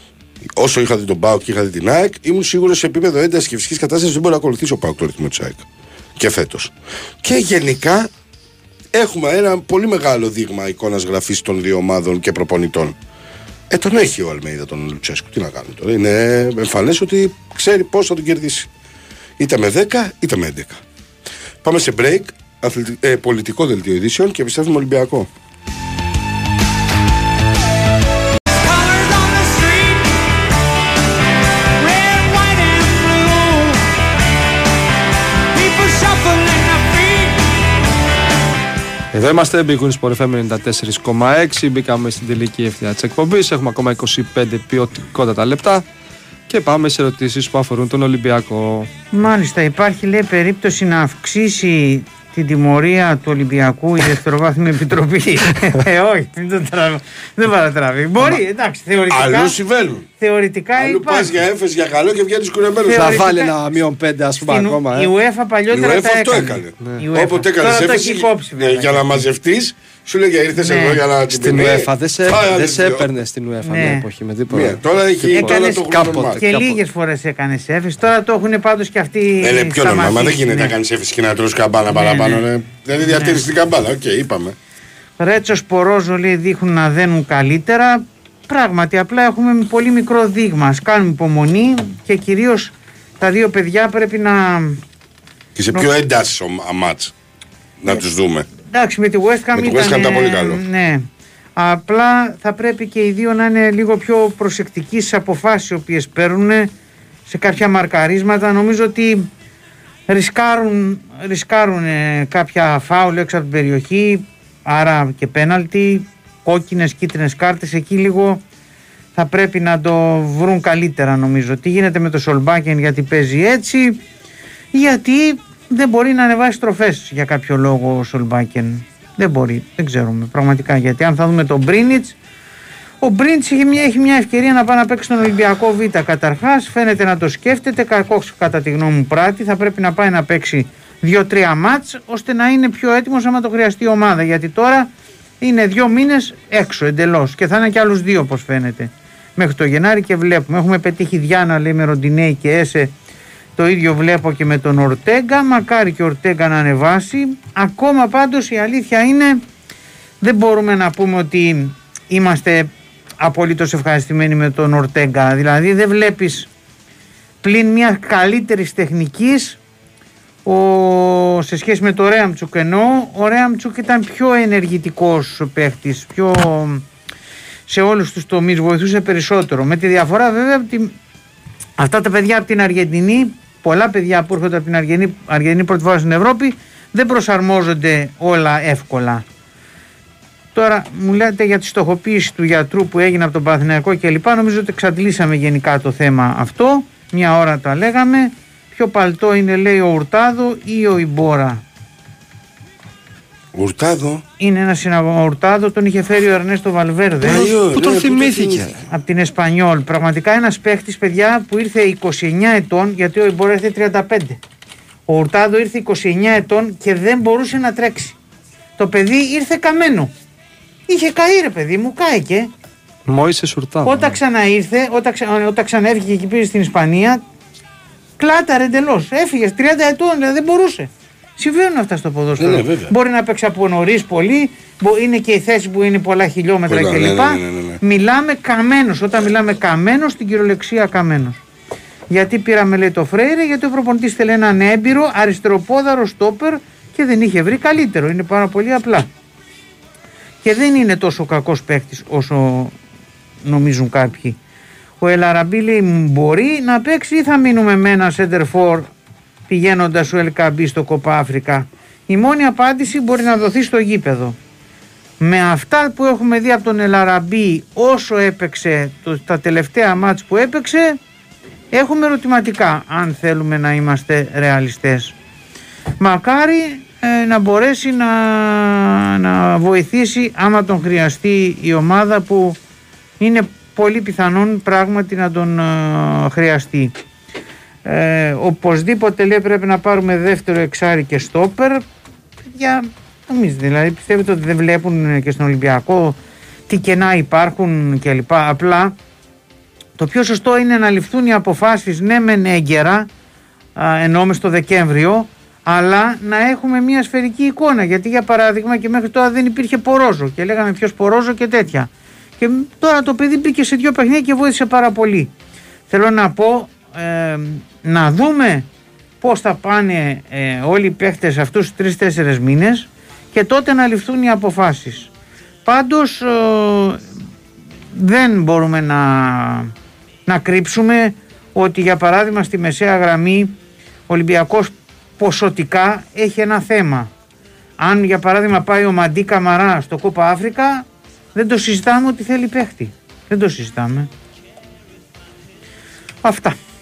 Όσο είχα δει τον Πάοκ και είχα δει την ΑΕΚ, ήμουν σίγουρος σε επίπεδο έντασης και φυσικής κατάστασης δεν μπορεί να ακολουθήσει ο Πάοκ το ρυθμό της ΑΕΚ. Και φέτος. Και γενικά έχουμε ένα πολύ μεγάλο δείγμα εικόνας γραφής των δύο ομάδων και προπονητών. Ε, τον έχει ο Αλμέιδα τον Λουτσέσκου. Τι να κάνουμε τώρα. Είναι εμφανές ότι ξέρει πώς θα τον κερδίσει. Είτε με 10 είτε με 11. Πάμε σε break, αθλητι- ε, πολιτικό δελτίο ειδήσεων και επιστρέφουμε Ολυμπιακό. Εδώ είμαστε, Big Win Sport FM 94,6. Μπήκαμε στην τελική ευθεία της εκπομπής. Έχουμε ακόμα 25 ποιοτικότατα λεπτά. Και πάμε σε ερωτήσεις που αφορούν τον Ολυμπιακό. Μάλιστα, υπάρχει λέει περίπτωση να αυξήσει την τιμωρία του Ολυμπιακού η Δευτεροβάθμια Επιτροπή. ε, όχι, μην το τραβ... δεν παρατραβεί. Μπορεί, εντάξει, θεωρητικά. Αλλού συμβαίνουν. Θεωρητικά Αλλού πας υπάρχει. για έφεση για καλό και βγαίνεις κουρεμένος. Θα Θεωρητικά- βάλει ένα μείον 5 ας πούμε Στην- ακόμα. Η Ε. UEFA παλιότερα Η UEFA τα αυτό έκανε. έκανε. Η UEFA. Όποτε έκανες Τώρα το έφεση έχει υπόψη. ναι, βέβαια. για να μαζευτείς, σου λέγε ήρθες Ναι. εδώ για να την Στην ποινή. UEFA δεν σε, Πάει δεν άλλες σε δύο. έπαιρνε στην UEFA Ναι. μια εποχή με τίποτα. Μία. Τώρα έχει Έκανες τώρα το κάποτε. γουρνομά. Και Κάποτε. λίγες φορές έκανες έφεση. Τώρα το έχουν πάντως και αυτοί. Ε, Είναι πιο νορμά. Μα δεν σταματήσει, γίνεται ναι. να κάνεις έφεση και να τρώσει καμπάνα παραπάνω. ναι. ναι. Δηλαδή διατήρηση την καμπάνα. Οκ, είπαμε. Ρέτσος Πορόζο λέει δείχνουν να δένουν καλύτερα. Πράγματι, απλά έχουμε πολύ μικρό δείγμα. Ας κάνουμε υπομονή και κυρίως τα δύο παιδιά πρέπει να. Και σε πιο έντασης μάτς να τους δούμε. Εντάξει, με τη West Ham Με τη ήταν, West Ham ήταν πολύ ε, καλό. Ναι. Απλά θα πρέπει και οι δύο να είναι λίγο πιο προσεκτικοί στις αποφάσεις οι οποίες παίρνουν σε κάποια μαρκαρίσματα. Νομίζω ότι ρισκάρουν, ρισκάρουν ε, κάποια φάουλ έξω από την περιοχή, άρα και πέναλτι, κόκκινες, κίτρινες κάρτες, εκεί λίγο θα πρέπει να το βρουν καλύτερα νομίζω. Τι γίνεται με το Σολμπάκεν γιατί παίζει έτσι, γιατί δεν μπορεί να ανεβάσει τροφές για κάποιο λόγο ο Σολμπάκεν. Δεν μπορεί, δεν ξέρουμε πραγματικά γιατί αν θα δούμε τον Μπρίνιτς ο Μπρίνιτς έχει μια, έχει μια ευκαιρία να πάει να παίξει στον Ολυμπιακό Β. Καταρχάς, φαίνεται να το σκέφτεται. Κακός κατά τη γνώμη μου πράττει. Θα πρέπει να πάει να παίξει 2-3 μάτς ώστε να είναι πιο έτοιμος άμα το χρειαστεί η ομάδα. Γιατί τώρα είναι δύο μήνες έξω εντελώς και θα είναι και άλλους δύο όπως φαίνεται. Μέχρι το Γενάρη και βλέπουμε. Έχουμε πετύχει Διάνα λέει με Ροντινέη και Έσε. Το ίδιο βλέπω και με τον Ορτέγκα. Μακάρι και ο Ορτέγκα να ανεβάσει. Ακόμα πάντως η αλήθεια είναι δεν μπορούμε να πούμε ότι είμαστε απολύτως ευχαριστημένοι με τον Ορτέγκα. Δηλαδή δεν βλέπεις πλην μιας καλύτερης τεχνικής ο, σε σχέση με το Ρέαμτσουκ ενώ ο Ρέαμτσουκ ήταν πιο ενεργητικός παίχτης, πιο σε όλους τους τομείς βοηθούσε περισσότερο. Με τη διαφορά βέβαια ότι αυτά τα παιδιά από την Αργεντινή πολλά παιδιά που έρχονται από την Αργενή, Αργενή πρώτη φορά στην Ευρώπη δεν προσαρμόζονται όλα εύκολα. Τώρα μου λέτε για τη στοχοποίηση του γιατρού που έγινε από τον Παναθηναϊκό και λοιπά. Νομίζω ότι εξαντλήσαμε γενικά το θέμα αυτό. Μια ώρα τα λέγαμε. Ποιο παλτό είναι λέει ο Ουρτάδο ή ο Ιμπόρα; Ουρτάδο. Είναι ένας συναγωγό Ουρτάδο, τον είχε φέρει ο Ερνέστο Βαλβέρδε Παλιό, Πού τον ναι, θυμήθηκε. από την Εσπανιόλ. Πραγματικά ένας παίχτης, παιδιά, που ήρθε 29 ετών, γιατί ο Ιμπόρα ήρθε 35. Ο Ουρτάδο ήρθε 29 ετών και δεν μπορούσε να τρέξει. Το παιδί ήρθε καμένο. Είχε καεί ρε παιδί μου, κάηκε. Μόησες Σουρτάδο. Όταν ξαναήρθε, όταν, ξα... όταν ξαναέφυγε και πήγε στην Ισπανία, κλάταρε εντελώς. Έφυγες 30 ετών, δηλαδή δεν μπορούσε. Συμβαίνουν αυτά στο ποδόσφαιρο. Ναι, ναι, βέβαια. Μπορεί να παίξει από νωρίς πολύ, μπο- είναι και η θέση που είναι πολλά χιλιόμετρα Πολλά, κλπ. ναι, ναι, ναι, ναι, ναι. Μιλάμε καμένος. Όταν μιλάμε καμένος, στην κυριολεξία καμένος. Γιατί πήραμε λέει το Φρέιρε, γιατί ο προπονητής θέλει έναν έμπειρο αριστεροπόδαρο στόπερ και δεν είχε βρει καλύτερο. Είναι πάρα πολύ απλά. Και δεν είναι τόσο κακός παίκτης όσο νομίζουν κάποιοι. Ο Ελαραμπή λέει μπορεί να παίξει ή θα μείνουμε με ένα center for πηγαίνοντας ο Ελκαμπή στο Κοπά Αφρικά. Η μόνη απάντηση μπορεί να δοθεί στο γήπεδο. Με αυτά που έχουμε δει από τον Ελαραμπή όσο έπαιξε το, τα τελευταία μάτς που έπαιξε έχουμε ερωτηματικά αν θέλουμε να είμαστε ρεαλιστές. Μακάρι ε, να μπορέσει να, να βοηθήσει άμα τον χρειαστεί η ομάδα που είναι πολύ πιθανόν πράγματι να τον ε, χρειαστεί. Ε, οπωσδήποτε λέει πρέπει να πάρουμε δεύτερο εξάρι και στόπερ. Για νομίζετε, δηλαδή πιστεύετε ότι δεν βλέπουν και στον Ολυμπιακό τι κενά υπάρχουν κλπ. Απλά το πιο σωστό είναι να ληφθούν οι αποφάσεις ναι μεν έγκαιρα α, ενώ μες το Δεκέμβριο αλλά να έχουμε μια σφαιρική εικόνα γιατί για παράδειγμα και μέχρι τώρα δεν υπήρχε πορόζο και λέγαμε ποιος πορόζο και τέτοια και τώρα το παιδί μπήκε σε δύο παιχνίδια και βοήθησε πάρα πολύ θέλω να πω ε, να δούμε πώς θα πάνε ε, όλοι οι παίχτες αυτούς τους τρεις-τέσσερες μήνες και τότε να ληφθούν οι αποφάσεις πάντως ε, δεν μπορούμε να, να κρύψουμε ότι για παράδειγμα στη μεσαία γραμμή ο Ολυμπιακός ποσοτικά έχει ένα θέμα. Αν για παράδειγμα πάει ο Μαντί Καμαρά στο Κόπα Αφρικα δεν το συζητάμε ότι θέλει παίχτη. Δεν το συζητάμε. Αυτά.